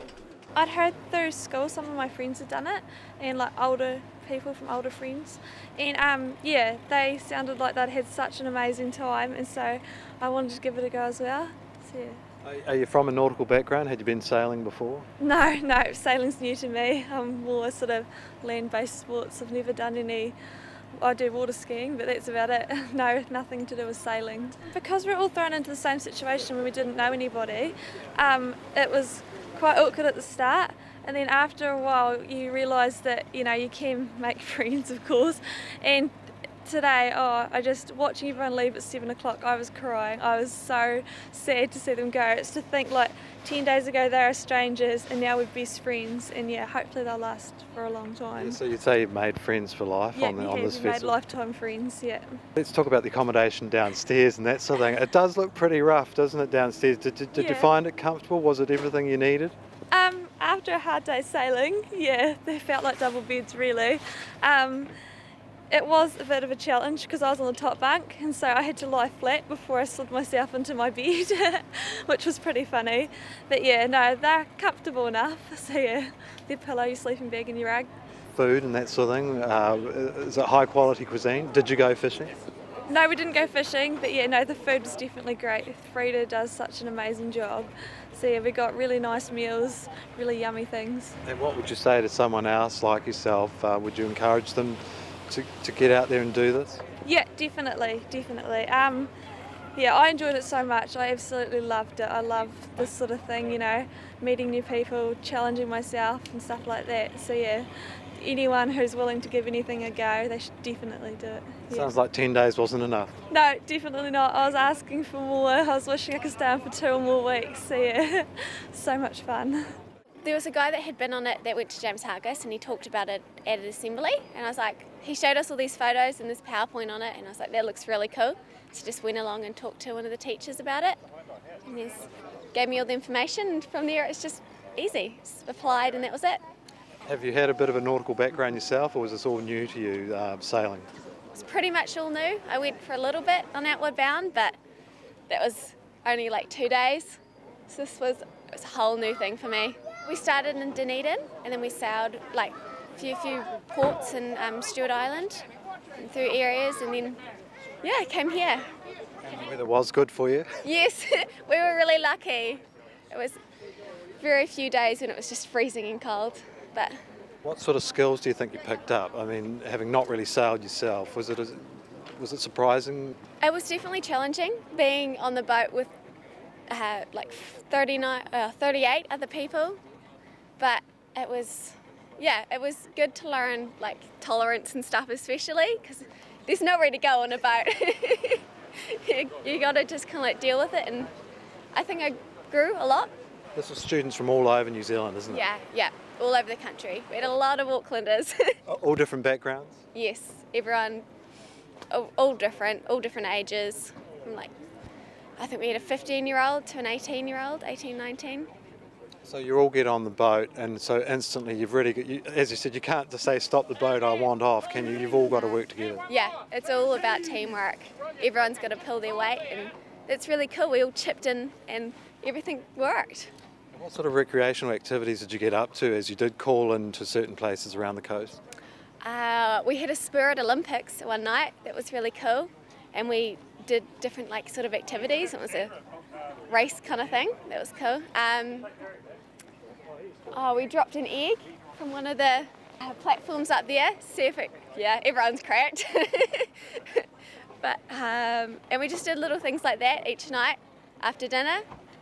I'd heard through school some of my friends had done it, and like older people from older friends, and um, yeah, they sounded like they'd had such an amazing time, and so I wanted to give it a go as well. So yeah. Are you from a nautical background? Had you been sailing before? No, no, sailing's new to me. I'm more sort of land-based sports. I've never done any. I do water skiing, but that's about it. No, nothing to do with sailing. Because we're all thrown into the same situation where we didn't know anybody, um, it was quite awkward at the start. And then after a while, you realise that you know you can make friends, of course, and today, oh, I just watching everyone leave at seven o'clock, I was crying. I was so sad to see them go. It's to think like 10 days ago they were strangers and now we're best friends, and yeah, hopefully they'll last for a long time. Yeah, so you'd say you've made friends for life yeah, on, the, we on this we made lifetime friends, yeah. Let's talk about the accommodation downstairs and that sort of thing. It does look pretty rough, doesn't it, downstairs? Did, did, did you find it comfortable? Was it everything you needed? Um, after a hard day sailing, yeah, they felt like double beds really. Um, it was a bit of a challenge because I was on the top bunk and so I had to lie flat before I slid myself into my bed, which was pretty funny. But yeah, no, they're comfortable enough. So yeah, their pillow, your sleeping bag and your rug. Food and that sort of thing. Uh, is it high quality cuisine? Did you go fishing? No, we didn't go fishing, but yeah, no, the food was definitely great. Frida does such an amazing job. So yeah, we got really nice meals, really yummy things. And what would you say to someone else like yourself? Uh, would you encourage them to, to get out there and do this? Yeah, definitely, definitely. Um, yeah, I enjoyed it so much. I absolutely loved it. I love this sort of thing, you know, meeting new people, challenging myself and stuff like that. So yeah, anyone who's willing to give anything a go, they should definitely do it. Yeah. Sounds like 10 days wasn't enough. No, definitely not. I was asking for more. I was wishing I could stay on for two or more weeks. So yeah, so much fun. There was a guy that had been on it that went to James Hargest and he talked about it at an assembly and I was like, he showed us all these photos and this PowerPoint on it and I was like, that looks really cool. So just went along and talked to one of the teachers about it and he gave me all the information and from there it's just easy. Just applied and that was it. Have you had a bit of a nautical background yourself or was this all new to you, uh, sailing? It's pretty much all new. I went for a little bit on Outward Bound but that was only like two days. So this was, it was a whole new thing for me. We started in Dunedin and then we sailed like a few, few ports in um, Stewart Island and through areas and then, yeah, came here. And the weather was good for you? Yes, we were really lucky. It was very few days when it was just freezing and cold, but What sort of skills do you think you picked up? I mean, having not really sailed yourself, was it was it surprising? It was definitely challenging being on the boat with uh, like 39, uh, 38 other people, it was, yeah, it was good to learn like tolerance and stuff, especially because there's nowhere to go on a boat. you, you got to just kind of like deal with it, and I think I grew a lot. This was students from all over New Zealand, isn't it? Yeah, yeah, all over the country. We had a lot of Aucklanders. All different backgrounds. yes, everyone, all, all different, all different ages. From like, I think we had a 15 year old to an 18 year old, 18, 19. So you all get on the boat, and so instantly you've really, got, you, as you said, you can't just say stop the boat, I want off, can you? You've all got to work together. Yeah, it's all about teamwork. Everyone's got to pull their weight, and it's really cool. We all chipped in, and everything worked. What sort of recreational activities did you get up to as you did call into certain places around the coast? Uh, we had a Spirit Olympics one night that was really cool, and we did different like sort of activities. It was a race kind of thing. That was cool. Um, oh, we dropped an egg from one of the uh, platforms up there. See if it, yeah, everyone's cracked. but um, and we just did little things like that each night after dinner.